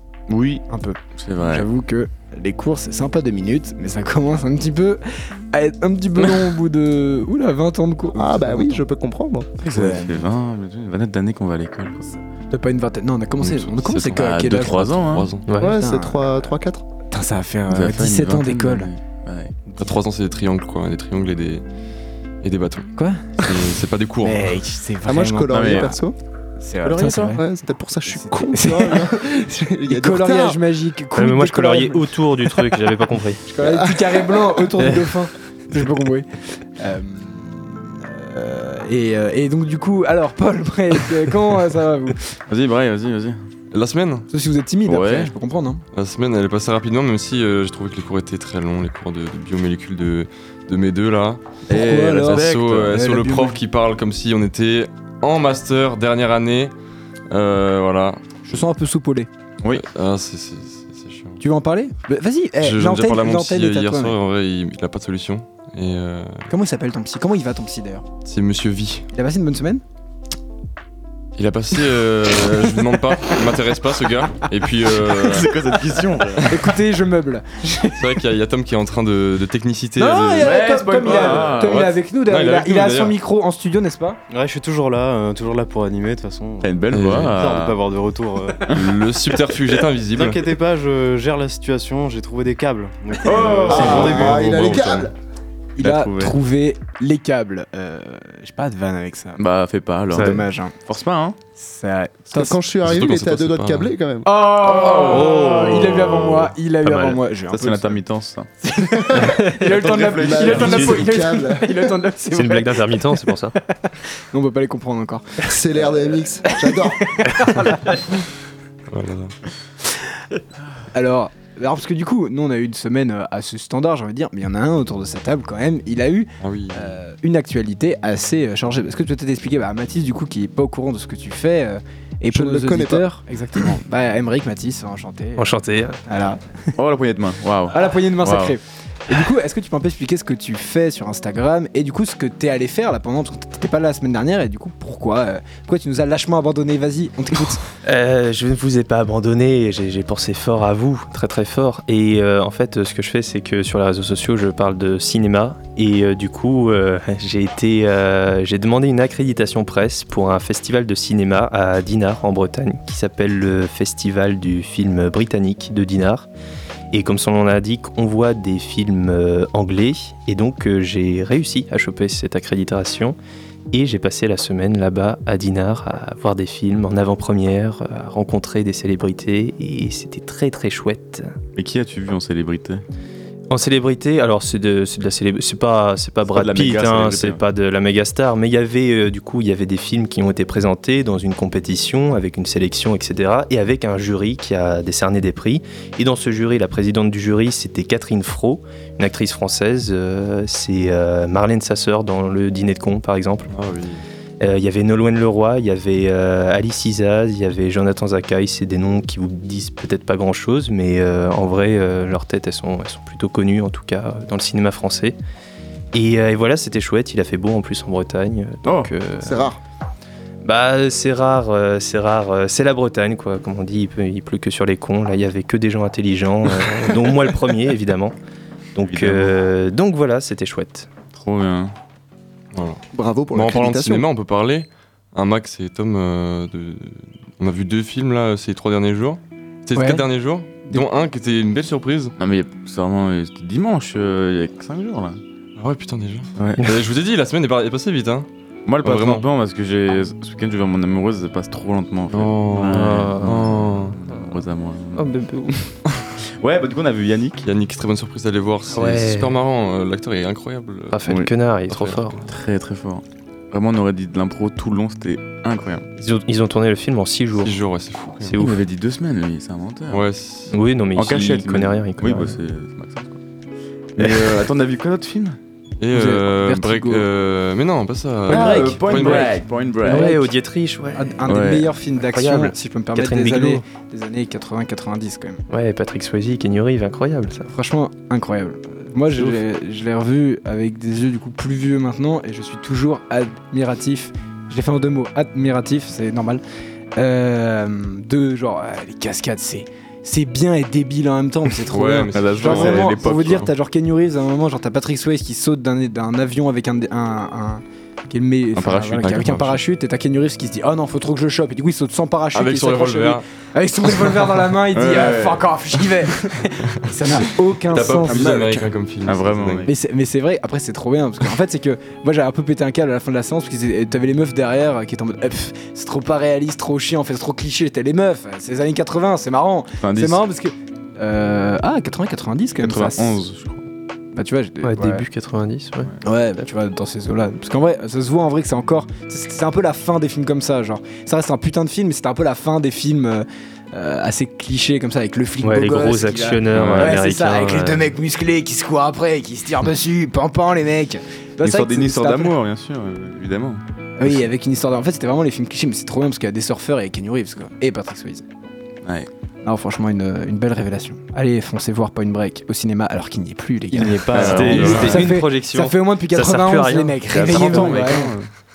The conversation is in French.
Oui, Un peu. c'est vrai. J'avoue que les cours c'est sympa deux minutes, mais ça commence un petit peu à être un petit peu long au bout de oula 20 ans de cours. Ah bah oui, je peux comprendre. Ça fait 20, une vingtaine d'années qu'on va à l'école. quoi. T'as pas une vingtaine. Non, on a commencé. On a commencé C'est- bah, à quel deux, âge trois ans, hein. Trois ans. Ouais. Ouais, putain, c'est 3-4. Putain, ça va faire Ça euh, va faire une 17 ans vingtaine d'école. d'années. Ouais. À trois ans, c'est des triangles, quoi. Des triangles et des. Et des bâtons. Quoi C'est- C'est pas des cours. hein. Mec, c'est vraiment. Ah, moi je coloriais mais- perso. C'est Coloriais putain, c'est toi vrai. Ouais, c'était pour ça que je suis C'était- con. c'est- toi, là. Il y a du Coloriage retard. magique. Ouais, cool, mais moi je coloriais décoloriage. autour du truc, j'avais pas compris. Je coloriais des petits carrés blancs autour du dauphin. J'ai pas compris. Euh, euh, et, euh, et donc du coup, alors Paul, Brett, euh, comment euh, ça va vous Vas-y, Bray, vas-y, vas-y. La semaine Sauf si vous êtes timide, après, Ouais. je peux comprendre. Hein. La semaine, elle est passée rapidement, même si euh, j'ai trouvé que les cours étaient très longs, les cours de, de biomolécules de, de mes deux là. Pourquoi alors la sur, Ouais, la le bio- prof qui parle comme si on était en master, dernière année. Euh, voilà. Je sens un peu soupolé. Oui. Ah, c'est- c'est c'est- c'est chiant. Tu veux en parler Bah, Vas-y, eh, Je- J'en ai déjà l'antenne parlé à mon psy l'antenne est à hier toi. soir, mec. en vrai, il, il a pas de solution. Et euh, Comment il s'appelle ton psy Comment il va ton psy d'ailleurs c'est Monsieur V. Il a passé une bonne semaine Il a passé. euh, je vous demande pas, il m'intéresse pas ce gars. Et puis, euh, C'est quoi cette question Écoutez, je meuble. c'est vrai qu'il y, a- il y a Tom qui est en train de, de technicité. Non, là, de- il est- Ouais, Tom- spoil Tom, il est- pas. Tom, il est What avec nous, d'ailleurs, Non, Ah, il il est a, avec il nous, a son d'ailleurs. micro en studio, n'est-ce pas Ouais, je suis toujours là, euh, toujours là pour animer de toute façon. T'as une belle Euh, voix. j'ai Bizarre de pas avoir de retour. euh. Le subterfuge est Ne invisible. t'inquiétez pas, je gère la situation, j'ai trouvé des câbles. Donc, euh, Oh c'est un bon début. Ah, il a Bravo, les câbles. Il l'a a trouvé, trouvé. les câbles. Euh, J'ai pas de vanne avec ça. Bah, fais pas alors. C'est dommage. Hein. Force pas, hein. Ça... Parce que Quand je suis arrivé, Surtout il quand était à c'est deux pas- doigts de c'est pas- câblé quand même. Oh, Il avait avant moi, il a eu Pas avant mal. moi. J'ai un Ça, c'est peu- l'intermittence. ça. Il a eu le temps de la il a eu le temps de la il a eu le temps de la- il a eu le temps de la C'est une blague d'intermittent, c'est pour ça. Non, on peut pas les comprendre encore. C'est l'air d'AMX. J'adore. Alors, alors, parce que du coup, nous on a eu une semaine euh, assez standard, j'ai envie de dire, mais il y en a un autour de sa table quand même. Il a eu Ah oui. euh, une actualité assez euh, chargée. Est-ce que tu peux peut-être expliquer bah, à Mathis, du coup, qui est pas au courant de ce que tu fais euh, et Je pour ne nos le connais pas. auditeurs, exactement. Bah, Emmerich, Mathis, enchanté. Enchanté. Voilà. Oh, la poignée de main. Waouh. Ah, la poignée de main Wow. sacrée. Et du coup, est-ce que tu peux un peu expliquer ce que tu fais sur Instagram et du coup ce que t'es allé faire là pendant parce que t'étais pas là la semaine dernière et du coup pourquoi euh, pourquoi tu nous as lâchement abandonné Vas-y, on t'écoute. Euh, je ne vous ai pas abandonné, j'ai j'ai pensé fort à vous, très très fort. Et euh, en fait, euh, ce que je fais, c'est que sur les réseaux sociaux, je parle de cinéma. Et euh, du coup, euh, j'ai été, euh, j'ai demandé une accréditation presse pour un festival de cinéma à Dinard, en Bretagne, qui s'appelle le Festival du film britannique de Dinard. Et comme son nom l'indique, on voit des films euh, anglais. Et donc, euh, j'ai réussi à choper cette accréditation. Et j'ai passé la semaine là-bas à Dinard à voir des films en avant-première, euh, à rencontrer des célébrités et c'était très très chouette. Et qui as-tu vu en célébrité En célébrité, alors c'est de, c'est de la célébr- c'est pas c'est pas pas de Brad la Pitt, méga hein, célébrité, c'est ouais. pas de la méga star, mais il y avait euh, du coup il y avait des films qui ont été présentés dans une compétition avec une sélection etc et avec un jury qui a décerné des prix et dans ce jury la présidente du jury c'était Catherine Fro, une actrice française, euh, c'est euh, Marlène Sasseur dans le Dîner de cons par exemple. Ah oui. Euh, Il y avait Nolwenn Leroy, il y avait euh, Alice Isaz, il y avait Jonathan Zakai, c'est des noms qui vous disent peut-être pas grand-chose, mais euh, en vrai, euh, leurs têtes, elles sont, elles sont plutôt connues, en tout cas, euh, dans le cinéma français. Et, euh, et voilà, c'était chouette, il a fait beau en plus en Bretagne. euh, Donc, euh, C'est rare. bah, c'est rare, euh, c'est rare, euh, c'est la Bretagne, quoi. Comme on dit, il, peut- il pleut que sur les cons, là, il y avait que des gens intelligents, euh, dont moi le premier, évidemment. Donc, Évidemment. euh, donc voilà, c'était chouette. Trop bien. Bravo pour Mais la en parlant de cinéma, on peut parler. Un Max et Tom, euh, de- on a vu deux films là ces trois derniers jours. Ces Ouais. quatre derniers jours, dont un qui était une belle surprise. Non, mais c'est vraiment euh, c'était dimanche, euh, il y a que 5 jours là. Ah ouais, putain, déjà. Ouais. Euh, je vous ai dit, la semaine est, par- est passée vite, hein. Moi, le Oh, pas trop vraiment. lentement parce que j'ai ce week-end, je vais voir mon amoureuse, ça passe trop lentement. En fait. Oh, Ouais. oh. Mon Amoureuse à moi. Ouais, bah du coup, on a vu Yannick. Yannick, très bonne surprise d'aller voir. C'est Ouais. c'est super marrant. euh, L'acteur est incroyable. Raphaël Oui. Quenard, il est trop Raphaël fort. Très très fort. Vraiment, on aurait dit de l'impro tout le long, c'était incroyable. Ils ont, ils ont tourné le film en six jours. Six jours, ouais, c'est fou. C'est Il ouf. m'avait dit deux semaines, lui, c'est un menteur. Ouais, c'est- Oui, non, mais En il, cachette. il connaît mais- rien. Il Oui, connaît bah rien. c'est c'est Maxence quoi. Mais euh, attends, on a vu quoi d'autre film Et Vous avez- euh, break. Vertigo. euh, mais non, pas ça. Point Break. Euh, Point Point Break. Point Break. ouais, au Dietrich, ouais. Un, un Ouais. des meilleurs films d'action, Incroyable. si je peux me permettre, Catherine des Bigelow. années, des années 80-90 quand même. Ouais, Patrick Swayze, Kenny Reeves, incroyable ça. Franchement, incroyable. Moi, je ouf. l'ai je l'ai revu avec des yeux du coup plus vieux maintenant et je suis toujours admiratif. Je l'ai fait en deux mots, admiratif, c'est normal. Euh, de genre, euh, les cascades, c'est. C'est bien et débile en même temps, mais c'est trop Ouais, bien. mais Ah, c'est bah, genre Genre Ouais, vraiment, l'époque, pour vous dire, quoi. t'as genre Kenny Reeves à un moment, genre t'as Patrick Swayze qui saute d'un d'un avion avec un, un, un, qui est le meilleur- Un enfin, parachute, voilà, avec avec un un parachute, et t'as Kenny Reeves qui se dit oh non faut trop que je le chope et du coup il saute sans parachute Avec il son s'accroche revolver. à lui. avec son revolver dans la main il dit Ouais, Ah, ouais. fuck off j'y vais ça n'a aucun T'as pas sens plus américain comme film. Ah, c'est vraiment, dingue. ouais. mais c'est mais c'est vrai après c'est trop bien parce qu'en fait c'est que moi j'avais un peu pété un câble à la fin de la séance parce que t'avais les meufs derrière euh, qui étaient en mode Eh, pff, c'est trop pas réaliste trop chiant en fait c'est trop cliché t'es les meufs euh, c'est les années 80 c'est marrant Enfin, c'est 10, marrant parce que euh, ah 80 90 quand même ça- 91, je crois. bah tu vois j'ai- Ouais, ouais. début 90, ouais. Ouais, bah, tu vois, dans ces eaux-là. Parce qu'en vrai, ça se voit en vrai que c'est encore. C'est c'est un peu la fin des films comme ça, genre. Ça reste un putain de film, mais c'était un peu la fin des films euh, euh, assez clichés comme ça, avec le flic Ouais, beau les gosse gros qui va- actionneurs euh, Ouais, Ouais, américains. c'est ça, avec les deux ouais. mecs musclés qui se courent après, et qui se tirent dessus, pan-pan les mecs. Bah, Une c'est vrai histoire, que une c'est- histoire c'était un peu- d'amour, bien sûr, euh, évidemment. Oui, avec une histoire d'amour. En fait, c'était vraiment les films clichés, mais c'est trop bien parce qu'il y a des surfeurs et Kenny Reeves, quoi. Et Patrick Swayze. Ouais. Non, franchement, une, une belle révélation. Allez, foncez voir Point Break au cinéma alors qu'il n'y est plus, les gars. Il n'est pas. C'était- euh, c'était- C'était ça une fait- projection. Ça fait au moins depuis Ça sert plus à 91, rien. les mecs. C'est à 100 ans, Réveillez-vous. mec, ouais.